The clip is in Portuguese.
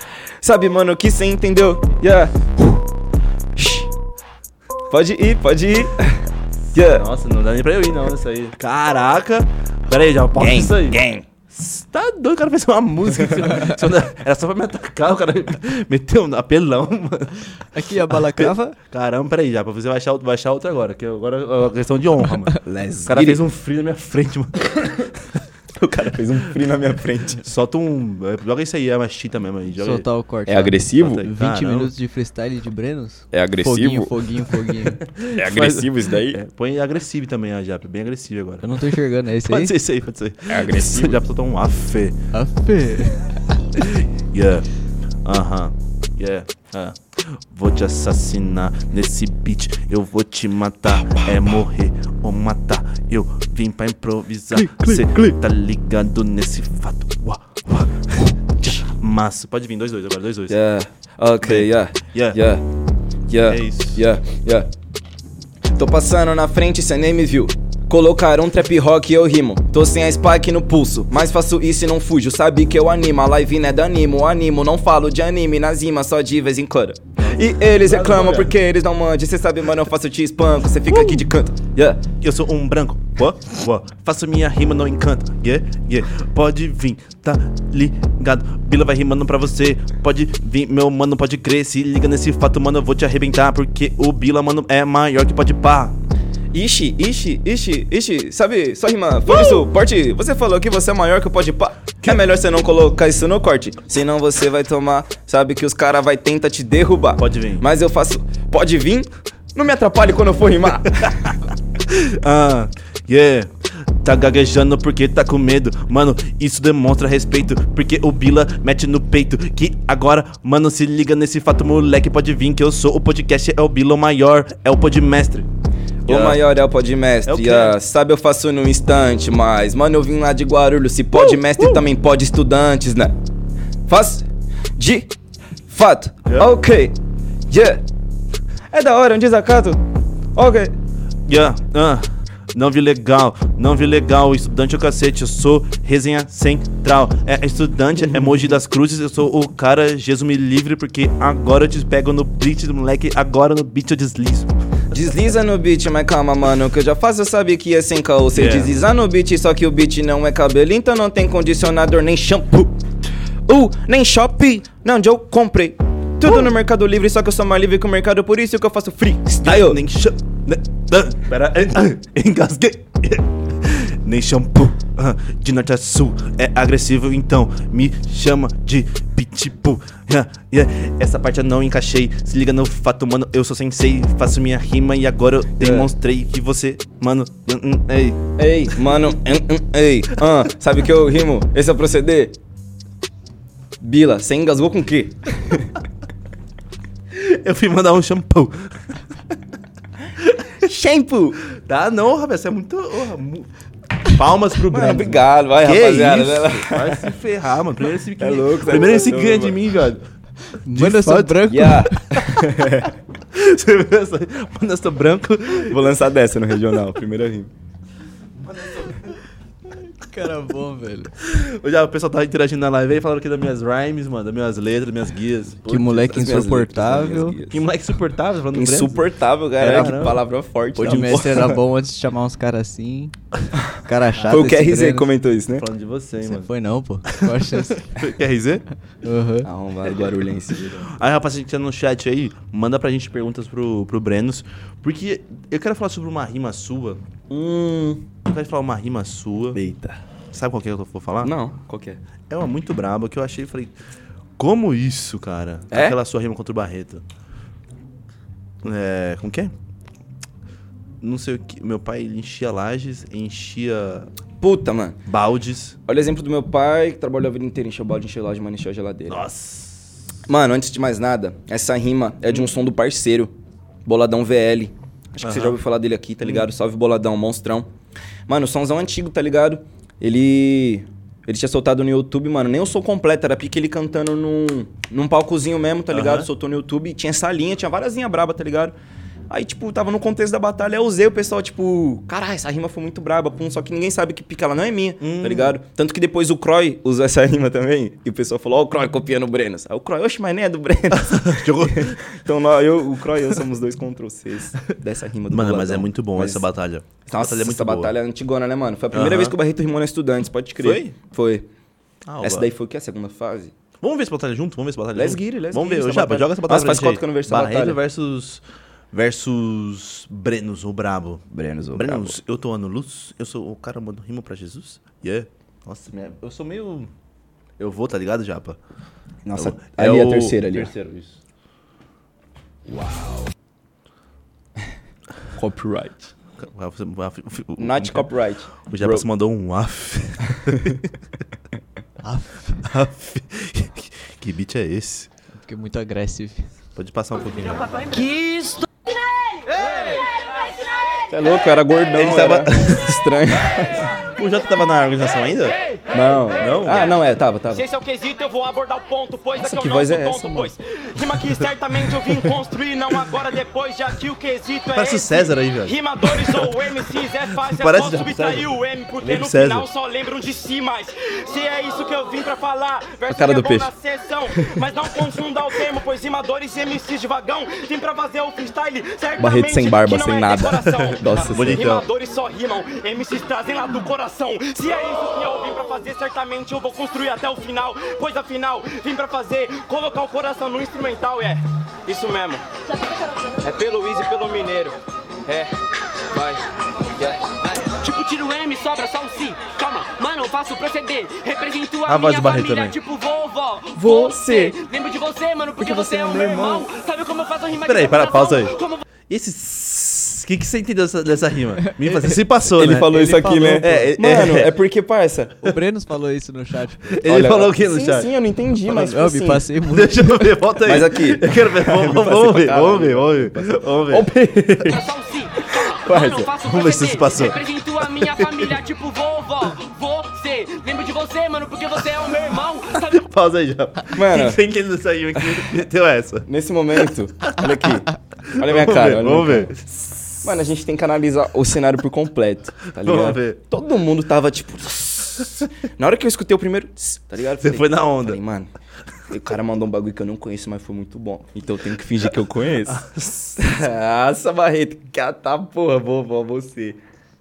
Sabe, mano, que cê entendeu? Yeah. Shh. Pode ir, pode ir. Yeah. Nossa, não dá nem pra eu ir, não, isso aí. Caraca. Pera aí, já posso isso aí. gang. Cê Tá doido, o cara fez uma música. em cima- em cima da- Era só pra me atacar, o cara meteu um apelão, mano. Aqui a balacava. Caramba, peraí, já, pra você baixar, outro- baixar outro agora, que agora é uma questão de honra, mano. Let's O cara get fez it. um frio na minha frente, mano. O cara fez um frio na minha frente. Solta um. Joga isso aí, é uma chita mesmo aí. Joga aí. Soltar o corte. É lá. agressivo? Bota aí. 20 Caramba. minutos de freestyle de Brenos? É agressivo? Foguinho, foguinho, foguinho. É agressivo isso daí? É, põe agressivo também, a Jap, bem agressivo agora. Eu não tô enxergando, é esse aí? Pode ser isso aí, pode ser. É agressivo? Já soltou um afê. Aff. Uh-huh. Yeah. Aham. Yeah. ah. Vou te assassinar nesse beat, eu vou te matar. É morrer ou matar, eu vim pra improvisar. Cê tá ligado nesse fato. Uá, uá. Tchá, Massa. Pode vir, dois, dois agora, dois, dois. Yeah. Ok, yeah. Yeah. Yeah. Yeah. É isso. Yeah. Yeah. Tô passando na frente, cê nem me viu. Colocaram um trap rock e eu rimo. Tô sem a spike no pulso, mas faço isso e não fujo. Sabe que eu animo, a live não é da animo, animo. Não falo de anime nas rimas, só de vez em quando. E eles reclamam porque eles não mandam. Cê sabe, mano, eu faço te espanco, cê fica aqui de canto. Yeah. Eu sou um branco, uó, uó. Faço minha rima, não encanto, yeah, yeah. Pode vir, tá ligado? Bila vai rimando pra você. Pode vir, meu mano, pode crer. Se liga nesse fato, mano, eu vou te arrebentar. Porque o Bila, mano, é maior que pode pá. Ixi, ixi, ixi, ixi, sabe, só rima, foi Uh! isso, porte. Você falou que você é maior que o pode pá. É melhor você não colocar isso no corte. Senão você vai tomar, sabe que os cara vai tentar te derrubar. Pode vir. Mas eu faço, pode vir? Não me atrapalhe quando eu for rimar. Ah, yeah. Tá gaguejando porque tá com medo, mano. Isso demonstra respeito, porque o Bila mete no peito. Que agora, mano, se liga nesse fato, moleque. Pode vir que eu sou o podcast, é o Bila o maior, é o podmestre. O Yeah. maior é o É o quê? podmestre, ah, sabe eu faço no instante, mas mano eu vim lá de Guarulhos, se Uh! pode mestre também pode estudantes, né? Faço de fato, Yeah. ok, yeah. É da hora, é um desacato, ok. Yeah, ah, não vi legal, não vi legal. Estudante é o cacete, eu sou resenha central. É estudante, é emoji das cruzes, eu sou o cara, Jesus me livre, porque agora eu te pego no beat, moleque. Agora no beat eu deslizo. Desliza no beat, mas calma, mano, que eu já faço, eu sabia que ia sem caô. Cê Yeah. desliza no beat, só que o beat não é cabelo, então não tem condicionador nem shampoo. Uh, nem shopping, não, onde eu comprei. Tudo no Mercado Livre, só que eu sou mais livre que o mercado, por isso que eu faço freestyle. Nem cham... ne- ah, Pera, ah, engasguei. Nem shampoo, ah, de norte a sul, é agressivo, então me chama de pitbull. Ah, yeah, Essa parte eu não encaixei, se liga no fato, mano, eu sou sensei, faço minha rima e agora eu É. demonstrei que você, mano, hum, hum, ei. Ei, mano, hum, hum, ei, ah, sabe o que eu rimo? Esse é o proceder. Bila, você engasgou com o quê? Eu fui mandar um shampoo. Shampoo! Tá, não, rapaz, você é muito... oh, mu- Palmas pro Mano, Breno. obrigado, vai, Que rapaziada. né? isso? Vai se ferrar, mano. Primeiro esse que É louco, tá primeiro esse louco, ganha de mano. mim, velho. Mano, eu sou fato. branco. Yeah. Você viu essa? Mano, eu sou branco. Vou lançar dessa no regional, primeira rima. Cara é bom, velho. Já o pessoal tava interagindo na live aí, falaram aqui das minhas rhymes, mano, das minhas letras, das minhas guias. Que moleque As minhas insuportável. letras, as minhas guias. Que moleque suportável, falando do Breno. Insuportável, galera. Caramba. Que palavra forte. Pô, tá de mestre bom. era bom antes de chamar uns caras assim. Cara chato. Foi o esse QRZ que Breno. comentou isso, né? tá Falando de você, hein, Você mano. foi não, pô. Qual a chance? Quer dizer? Aham. Arrombado, guarulhense. Aí, rapaz, a gente tá no chat aí, manda pra gente perguntas pro, pro Brenos. Porque eu quero falar sobre uma rima sua. hum. Eu quero falar uma rima sua. Eita. Sabe qual que é que eu vou falar? Não, qual que é? É uma muito braba que eu achei e falei, como isso, cara? É? Aquela sua rima contra o Barreto. É. Como que é? Não sei o que. Meu pai ele enchia lajes, enchia Puta, mano. baldes. Olha o exemplo do meu pai, que trabalhou a vida inteira, encheu balde, encheu loja, mano, encheu a geladeira. Nossa! Mano, antes de mais nada, essa rima é de um som do parceiro, Boladão VL. Acho que você Aham. já ouviu falar dele aqui, Hum. tá ligado? Salve Boladão, monstrão. Mano, somzão antigo, tá ligado? Ele. Ele tinha soltado no YouTube, mano. Nem o som completo, era pique ele cantando num, num palcozinho mesmo, tá ligado? Aham. Soltou no YouTube. e Tinha essa linha, tinha várias linhas braba, tá ligado? Aí, tipo, tava no contexto da batalha, eu usei o pessoal, tipo, caralho, essa rima foi muito braba, pum, só que ninguém sabe que pica ela não é minha, Hum. tá ligado? Tanto que depois o Croy usou essa rima também, e o pessoal falou, ó, o Croy copiando o Brenas. Aí o Croy, oxe, mas nem é do Brenas. Jogou. então nós, eu, o Croy e eu somos dois contra vocês dessa rima do Mano, mas Boladão. é muito bom Mas- essa batalha. Nossa, essa batalha, é é boa. antigona, né, mano? Foi a primeira Aham. vez que o Barreto rimou na Estudantes, pode crer. Foi? Foi. Ah, é essa oba. daí foi o quê? A segunda fase? Vamos ver essa batalha junto? Vamos ver essa batalha Let's junto? get it, let's Vamos get ver. it Ô, essa Japa, batalha. joga essa batalha Nossa, faz pra gente quanto que eu não aí. vejo essa Barreto batalha? versus... Versus Brenos, o brabo. Brenos, ô, Brenos, eu tô ano luz, eu sou o cara mano rimo pra Jesus. Yeah. Nossa, minha- eu sou meio... Eu vou, tá ligado, Japa? Nossa, Eu- ali é a o- terceira ali. ó. Terceiro, isso. Copyright. Not Not copyright. um, é? O Japa se mandou um af. af. Que beat é esse? Fiquei Ah, muito agressivo. é Pode passar um pouquinho. Que isto... Você é louco, eu era gordão. Ele tava- era estranho. O Jota tava na organização ainda? Não, Não? Ah, não, é, tava, tava. Se esse é o quesito, eu vou abordar o ponto, pois Nossa, é que que eu voz não é sou essa, tonto, mano? pois. Rima que certamente eu vim construir, não agora, depois, já que o quesito é Parece o esse. César aí, velho. Rimadores ou MCs é fácil, Parece é já só o subtrair César. o M, porque Lembra no o César. final só lembram de si, mas se é isso que eu vim pra falar, verso cara que do é bom peixe. na sessão, mas não confunda o termo, pois rimadores e MCs de vagão, sim pra fazer o freestyle, certamente Barreto sem barba, que não sem é nada. decoração. Nossa, bonitão. Rimadores só rimam, MCs trazem lá do coração. Se é isso que eu vim pra fazer, certamente eu vou construir até o final. Pois afinal, vim pra fazer, colocar o coração no instrumental, é. Isso mesmo. É pelo Easy e pelo Mineiro. É, vai. Yeah. Tipo, tiro M, sobra só o si. Calma, mano, eu faço proceder. Represento a, A voz minha do Barreto também. família, tipo vovó. Você. Lembro de você, mano, porque, você é o meu irmão. Sabe como eu faço a rima de Peraí, para, pausa aí. comparação? Como E esse. s- O que, que você entendeu dessa, dessa rima? Me fazer. Se passou, Ele né? falou isso aqui, falou, né? pô. É, é, Mano, é. é porque, parça. O Brenos falou isso no chat. Ele olha, falou o que no sim, chat? Sim, eu não entendi, É, mas. eu tipo me assim, passei muito. Deixa eu ver, volta aí. Mas aqui. Eu quero ver. Vamos, vamos, passei pra ver, caralho. vamos ver, vamos ver. né? Vamos ver. sobra só o si. Calma, mano, eu faço vamos ver se isso proceder. passou. Represento a minha família, tipo vovó. Você. Lembro de você, mano, porque você é o meu irmão. Sabe Pausa aí já. Mano. O que você entendeu dessa rima que meteu essa? Nesse momento, olha aqui. Olha a minha vamos cara. ver, olha minha vamos cara. ver. Mano, a gente tem que analisar o cenário por completo, tá ligado? Vamos ver. Todo mundo tava tipo. Na hora que eu escutei o primeiro, tá ligado? Você Falei- foi na onda. Falei, mano, o cara mandou um bagulho que eu não conheço, mas foi muito bom. Então eu tenho que fingir que eu conheço. Nossa, Barreto, cata porra, vovó, você.